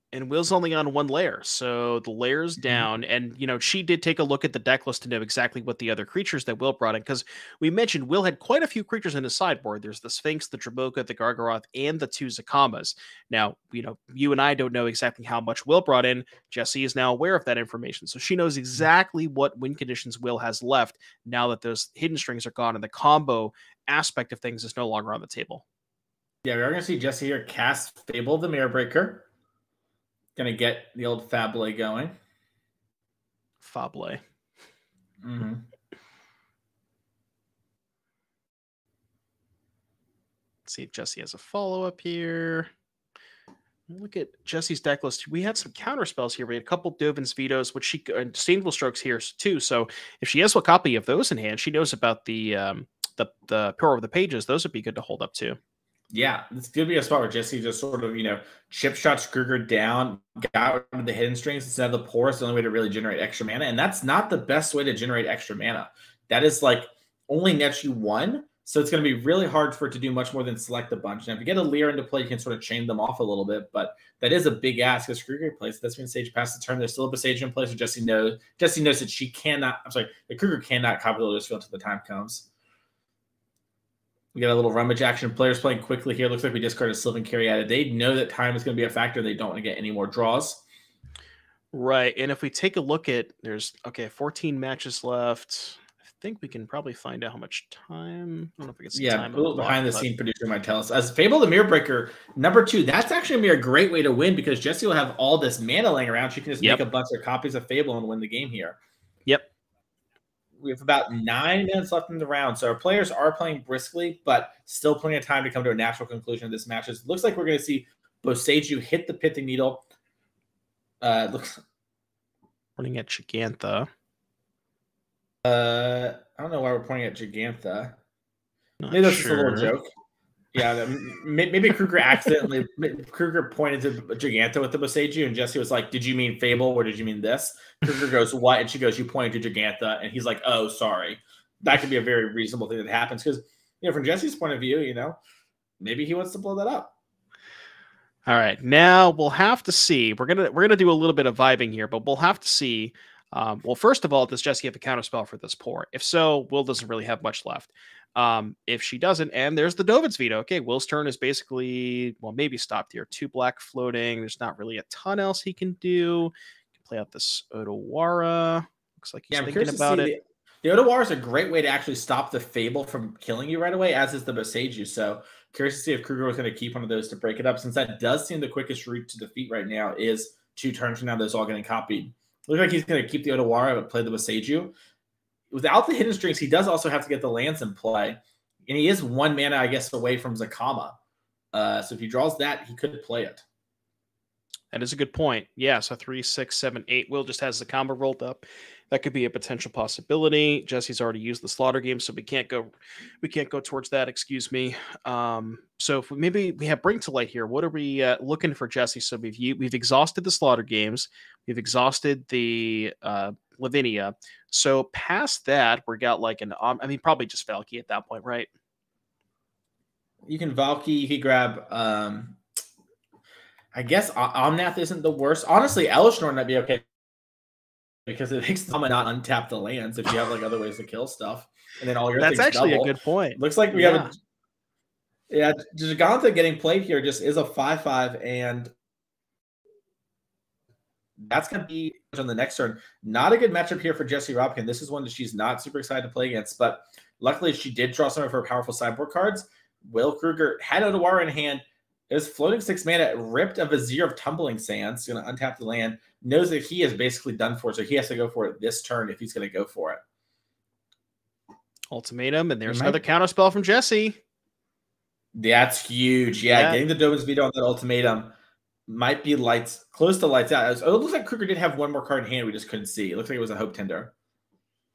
and Will's only on one lair, so the lair's mm-hmm. down. And you know, she did take a look at the deck list to know exactly what the other creatures that Will brought in, because we mentioned Will had quite a few creatures in his sideboard. There's the Sphinx, the Dromoka, the Gargaroth, and the two Zacamas. Now, you know, you and I don't know exactly how much Will brought in. Jesse is now aware of that information, so she knows mm-hmm. exactly what win conditions Will has left now that those hidden strings are gone and the combo aspect of things is no longer on the table. Yeah, we are going to see Jesse here cast Fable the Mirror Breaker. Gonna get the old Fable going. Fable. Mm-hmm. see if Jesse has a follow up here. Look at Jesse's deck list. We had some counter spells here. We had a couple Dovin's vetoes, which she and Stainful Strokes here too. So if she has a copy of those in hand, she knows about the um, the the Pore of the Pages. Those would be good to hold up too. Yeah, this could be a spot where Jesse just sort of, you know, chip shots Krueger down, got the hidden strings instead of the Porous, the only way to really generate extra mana. And that's not the best way to generate extra mana. That is like only nets you one. So it's going to be really hard for it to do much more than select a bunch. Now, if you get a Lier into play, you can sort of chain them off a little bit, but that is a big ask because Krueger plays. That's when Sage passes the turn. There's still a Sage in place, so Jesse knows. Jesse knows that she cannot. I'm sorry, the Krueger cannot copy the Field until the time comes. We got a little rummage action. Players playing quickly here. Looks like we discarded Sylvan Caryatid. They know that time is going to be a factor. They don't want to get any more draws. Right. And if we take a look at there's okay, 14 matches left. I think we can probably find out how much time. I don't know if we can see yeah, time behind the scene producer might tell us. As Fable the Mirror Breaker, number two, that's actually gonna be a great way to win because Jesse will have all this mana laying around. She can just yep. make a bunch of copies of Fable and win the game here. Yep we have about nine minutes left in the round. So our players are playing briskly, but still plenty of time to come to a natural conclusion of this match. It looks like we're going to see Boseiju hit the Pithing Needle. Uh, looks. Pointing at Jegantha. Uh, I don't know why we're pointing at Jegantha. Not Maybe that's sure. just a little joke. Yeah, maybe Krueger accidentally Krueger pointed to Jegantha with the Boseiju, and Jesse was like, "Did you mean Fable or did you mean this?" Krueger goes, "What?" And she goes, "You pointed to Jegantha," and he's like, "Oh, sorry." That could be a very reasonable thing that happens because you know, from Jesse's point of view, you know, maybe he wants to blow that up. All right, now we'll have to see. We're gonna we're gonna do a little bit of vibing here, but we'll have to see. Um, well, first of all, does Jesse have a counterspell for this Pore? If so, Will doesn't really have much left. Um, if she doesn't, and there's the Dovin's veto. Okay, Will's turn is basically well, maybe stopped here. Two black floating. There's not really a ton else he can do. He can play out this Otawara. Looks like he's yeah, thinking about it. The, the Otawara is a great way to actually stop the Fable from killing you right away, as is the Boseiju. So curious to see if Krueger was going to keep one of those to break it up, since that does seem the quickest route to defeat right now is two turns from now. Those all getting copied. Looks like he's going to keep the Otawara but play the Boseiju without the hidden strings, he does also have to get the lands in play, and he is one mana, I guess, away from Zacama. Uh, so if he draws that, he could play it. That is a good point. Yeah, so three, six, seven, eight. Will just has the combo rolled up. That could be a potential possibility. Jesse's already used the slaughter game, so we can't go. We can't go towards that. Excuse me. Um, so if we, maybe we have bring to light here. What are we uh, looking for, Jesse? So we've we've exhausted the slaughter games. We've exhausted the uh, Lavinia. So past that, we got like an. Um, I mean, probably just Valki at that point, right? You can Valki. You could grab. um I guess Omnath isn't the worst. Honestly, Elesh might be okay because it makes them not untap the lands if you have like other ways to kill stuff, and then all your that's actually double. a good point. Looks like we yeah. have a yeah. Jegantha getting played here just is a five five, and that's going to be on the next turn. Not a good matchup here for Jesse Robkin. This is one that she's not super excited to play against, but luckily she did draw some of her powerful sideboard cards. Will Krueger had Otawara in hand. It was floating six mana, ripped a Vizier of Tumbling Sands, going to untap the land, knows that he is basically done for, so he has to go for it this turn if he's going to go for it. Ultimatum, and there's another counter spell from Jesse. That's huge. Yeah, yeah. getting the Dovin's veto on that ultimatum might be lights close to lights out. It looks like Krueger did have one more card in hand. We just couldn't see. It looks like it was a Hope Tender.